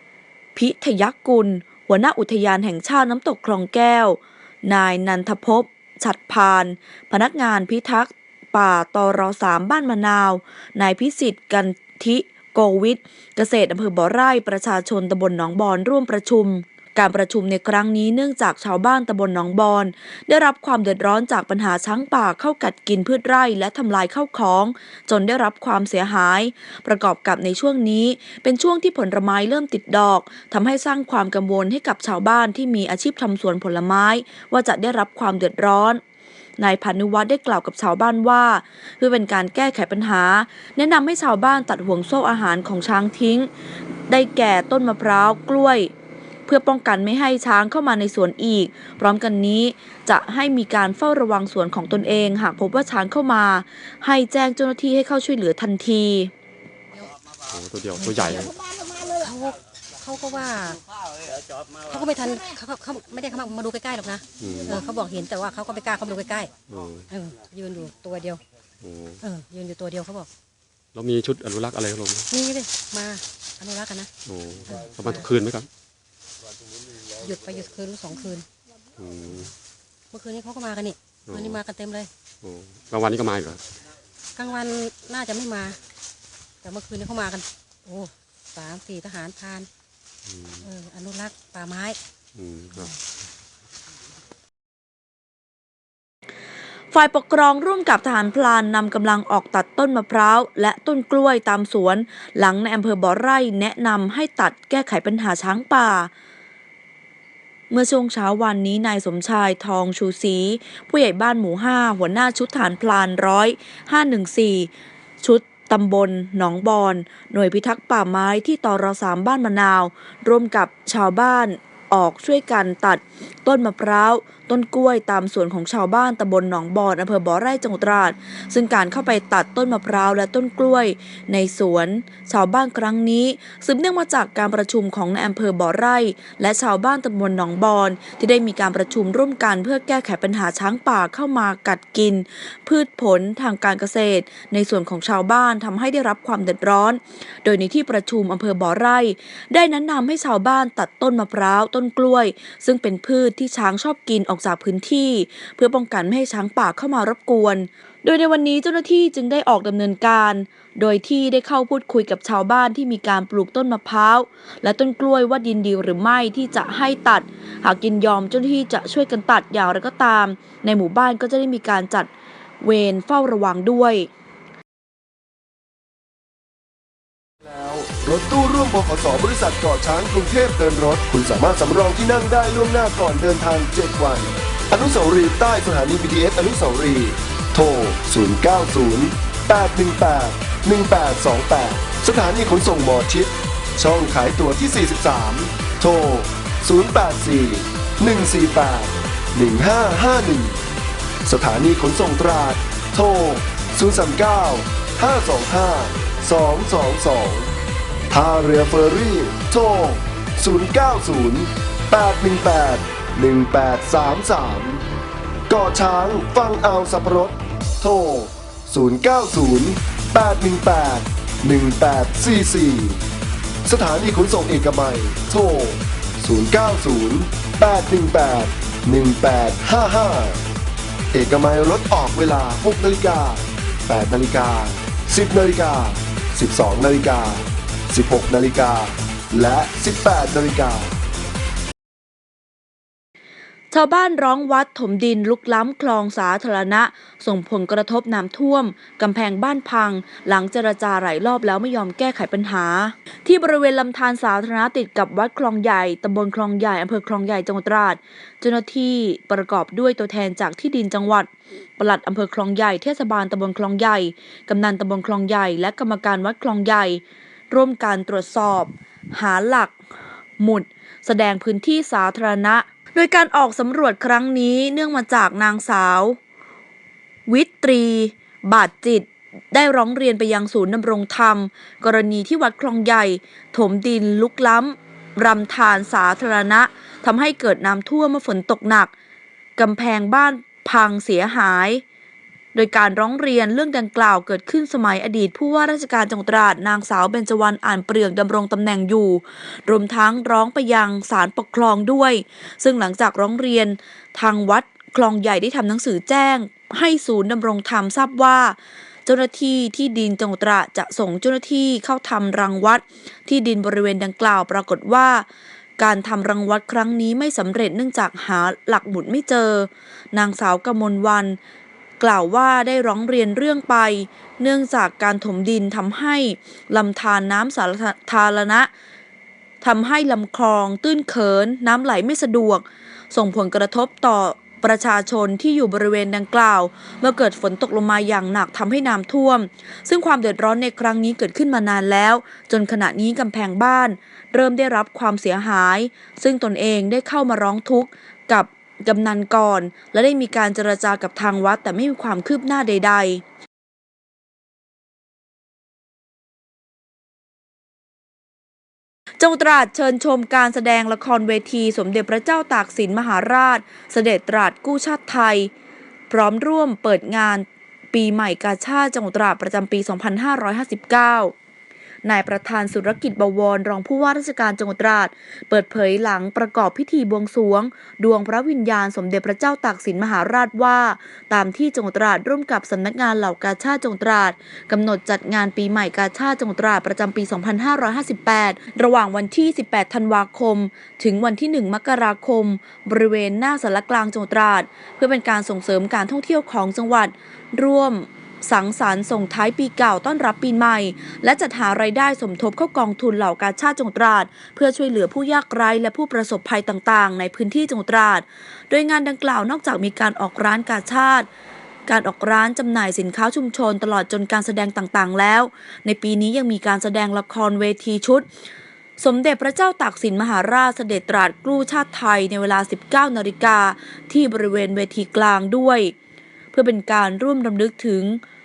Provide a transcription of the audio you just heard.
พิทยกุล หัวหน้าอุทยานแห่งชาติน้ำตกคลองแก้ว นายนันทภพฉัดพาน พนักงานพิทักษ์ป่าตรสามบ้านมะนาว นายพิสิทธิ์กันทิโกวิทย์เกษตรอำเภอบ่อไร่ประชาชนตำบลหนองบอนร่วมประชุม การประชุมในครั้งนี้เนื่องจากชาวบ้านตำบลหนองบอนได้รับความเดือดร้อนจากปัญหาช้างป่าเข้ากัดกินพืชไร่และทำลายข้าวของ จนได้รับความเสียหาย ประกอบกับในช่วงนี้ เป็นช่วงที่ผลไม้เริ่มติดดอกทำให้สร้างความกังวลให้กับชาวบ้านที่มีอาชีพทำสวนผลไม้ ว่าจะได้รับความเดือดร้อนนายพานุวัฒน์ได้กล่าวกับชาวบ้านว่า เพื่อเป็นการแก้ไขปัญหา แนะนำให้ชาวบ้านตัดห่วงโซ่อาหารของช้างทิ้ง ได้แก่ต้นมะพร้าวกล้วย เพื่อป้องกันไม่ให้ช้างเข้ามาในสวนอีก พร้อมกันนี้จะให้มีการเฝ้าระวังสวนของตนเอง หากพบว่าช้างเข้ามา ให้แจ้งเจ้าหน้าที่ให้เข้าช่วยเหลือทันทีโอ้ตัวเดียวตัวใหญ่เลยเขาเขาก็ว่าเขาก็ไม่ทันเขาเขาเขาไม่ได้เข้ามามาดูใกล้ๆหรอกนะอืมเออเขาบอกเห็นแต่ว่าเขาก็ไม่กล้าเข้ามาดูใกล้โอ้ๆเออยืนอยู่ตัวเดียวโหเออยืนอยู่ตัวเดียวเขาบอกแล้วมีชุดอนุรักษ์อะไรครับผมนี่เลยมาอนุรักษ์กันนะโอ้ประมาณทุกคืนไหมครับ หยุดไปหยุดคืนสองคืน อืมเมื่อคืนนี้เขาก็มากันนี่อ๋อวันนี้มากันเต็มเลยโอ้กลางวันนี้ก็มาอีกเหรอกลางวันน่าจะไม่มา แต่เมื่อคืนนี้เขามากัน โอ้สามสี่ทหารพรานอืมเอออนุรักษ์ป่าไม้ อืมครับ ฝ่ายปกครองร่วมกับทหารพลานนำกำลังออกตัดต้นมะพร้าว และต้นกล้วยตามสวน หลังในอำเภอบ่อไร่แนะนำให้ตัดแก้ไขปัญหาช้างป่า เมื่อช่วงเช้าวันนี้นายสมชายทองชูศรีผู้ใหญ่บ้านหมู่ห้าหัวหน้าชุดฐานพลานร้อยห้าหนึ่งสี่ชุดตำบลหนองบอน หน่วยพิทักษ์ป่าไม้ที่ตรสามบ้านมะนาว ร่วมกับชาวบ้านออกช่วยกันตัดต้นมะพร้าว ต้นกล้วยตามสวนของชาวบ้านตำบลหนองบอนอำเภอบ่อไร่จังหวัดตราด ซึ่งการเข้าไปตัดต้นมะพร้าวและต้นกล้วย ในสวนชาวบ้านครั้งนี้สืบเนื่องมาจากการประชุมของในายอำเภอบ่อไร่ และชาวบ้านตำบลหนองบอน ที่ได้มีการประชุมร่วมกันเพื่อแก้ไขปัญหาช้างป่าเข้ามากัดกิน พืชผลทางการเกษตร ในส่วนของชาวบ้านทำให้ได้รับความเดือดร้อน โดยในที่ประชุมอำเภอบ่อไร่ ได้แนะนำให้ชาวบ้านตัดต้นมะพร้าวต้นกล้วย ซึ่งเป็นพืชที่ช้างชอบกินออกจากพื้นที่ เพื่อป้องกันไม่ให้ช้างป่าเข้ามารบกวน โดยในวันนี้เจ้าหน้าที่จึงได้ออกดำเนินการ โดยที่ได้เข้าพูดคุยกับชาวบ้านที่มีการปลูกต้นมะพร้าวและต้นกล้วยว่าดินดีหรือไม่ที่จะให้ตัด หากยินยอมเจ้าหน้าที่จะช่วยกันตัดอย่างไรก็ตาม ในหมู่บ้านก็จะได้มีการจัดเวรเฝ้าระวังด้วย รถตู้ร่วมบขสบริษัทกาะช้างกรุงเทพเดินรถ คุณสามารถสำรองที่นั่งได้ล่วงหน้าก่อนเดินทาง 7 วัน อนุสาวรีย์ใต้สถานี BTS อนุสาวรีย์โทร 090 818 1828 สถานีขนส่งหมอชิด ช่องขายตั๋วที่ 43 โทร 084 148 1551 สถานีขนส่งตราด โทร 039 525 222 ท่าเรือเฟอร์รี่ โทร 090 818 1833เกาะช้างฟังเอาสับปะรด โทร 090 818 1844 สถานีขนส่งเอกมัย โทร 090 818 1855 เอกมัยรถออกเวลา 6 นาฬิกา 8 นาฬิกา 10 นาฬิกา 12 นาฬิกา 16 นาฬิกา และ 18 นาฬิกา ชาวบ้านร้องวัดถมดินลุกล้ำคลองสาธารณะ ส่งผลกระทบน้ำท่วม กำแพงบ้านพัง หลังเจรจาหลายรอบแล้วไม่ยอมแก้ไขปัญหา ที่บริเวณลำธารสาธารณะติดกับวัดคลองใหญ่ตำบลคลองใหญ่อำเภอคลองใหญ่จังหวัดตราดเจ้าหน้าที่ประกอบด้วยตัวแทนจากที่ดินจังหวัดปลัดอำเภอคลองใหญ่ เทศบาลตำบลคลองใหญ่ กำนันตำบลคลองใหญ่ และกรรมการวัดคลองใหญ่ ร่วมการตรวจสอบ หาหลัก หมุด แสดงพื้นที่สาธารณะ โดยการออกสำรวจครั้งนี้เนื่องมาจากนางสาว วิตรี บาดจิตได้ร้องเรียนไปยังศูนย์ดำรงธรรม กรณีที่วัดคลองใหญ่ ถมดินลุกล้ำ รำธารสาธารณะทำให้เกิดน้ำท่วมเมื่อฝนตกหนักกำแพงบ้านพังเสียหาย โดยการร้องเรียนเรื่องดังกล่าวเกิดขึ้นสมัยอดีตผู้ว่าราชการจังหวัดตราดนางสาวเบญจวรรณอ่านเปลืองดำรงตำแหน่งอยู่ รวมทั้งร้องไปยังศาลปกครองด้วย ซึ่งหลังจากร้องเรียนทางวัดคลองใหญ่ได้ทำหนังสือแจ้ง ให้ศูนย์ดำรงธรรมทราบว่าเจ้าหน้าที่ที่ดินจังหวัดตราจะส่งเจ้าหน้าที่เข้าทำรังวัด ที่ดินบริเวณดังกล่าวปรากฏว่า การทำรังวัดครั้งนี้ไม่สำเร็จเนื่องจากหาหลักหมุดไม่เจอ นางสาวกมลวัน กล่าวว่าได้ร้องเรียนเรื่องไป เนื่องจากการถมดินทำให้ลำธารน้ำสาธารณะทำให้ลำคลอง ตื้นเขิน น้ำไหลไม่สะดวก ส่งผลกระทบต่อประชาชนที่อยู่บริเวณดังกล่าว เมื่อเกิดฝนตกลงมาอย่างหนักทำให้น้ำท่วม ซึ่งความเดือดร้อนในครั้งนี้เกิดขึ้นมานานแล้ว จนขณะนี้กำแพงบ้าน เริ่มได้รับความเสียหาย ซึ่งตนเองได้เข้ามาร้องทุกข์กับ กำนันก่อน และได้มีการเจรจากับทางวัดแต่ไม่มีความคืบหน้าใด ๆจังหวัดตราดเชิญชมการแสดงละครเวทีสมเด็จพระเจ้าตากสินมหาราช เสด็จตราดกู้ชาติไทย พร้อมร่วมเปิดงานปีใหม่กาชาติจังหวัดตราดประจำปี 2559 นายประธานสุรกิจบวร รองผู้ว่าราชการจังหวัดตราด เปิดเผยหลังประกอบพิธีบวงสรวง ดวงพระวิญญาณสมเด็จพระเจ้าตากสินมหาราชว่า ตามที่จังหวัดตราดร่วมกับสำนักงานเหล่ากาชาติจังหวัดตราดกำหนดจัดงานปีใหม่กาชาติจังหวัดตราดประจำปี 2558 ระหว่างวันที่ 18 ธันวาคม ถึงวันที่ 1 มกราคม บริเวณหน้าสารกลางจังหวัดตราด เพื่อเป็นการส่งเสริมการท่องเที่ยวของจังหวัดร่วม สังสรรค์ส่งท้ายปีเก่าต้อนรับปีใหม่ และจัดหารายได้สมทบเข้ากองทุนเหล่ากาชาติจังหวัดตราด เพื่อช่วยเหลือผู้ยากไร้และผู้ประสบภัยต่างๆ ในพื้นที่จังหวัดตราด โดยงานดังกล่าวนอกจากมีการออกร้านกาชาติการออกร้านจำหน่ายสินค้าชุมชนตลอดจนการแสดงต่างๆ แล้ว ในปีนี้ยังมีการแสดงละครเวทีชุด สมเด็จพระเจ้าตากสินมหาราชเสด็จตราดกลุ้ชาติไทยในเวลา 19นาฬิกาที่บริเวณเวทีกลางด้วย เพื่อเป็นการร่วมรำลึกถึง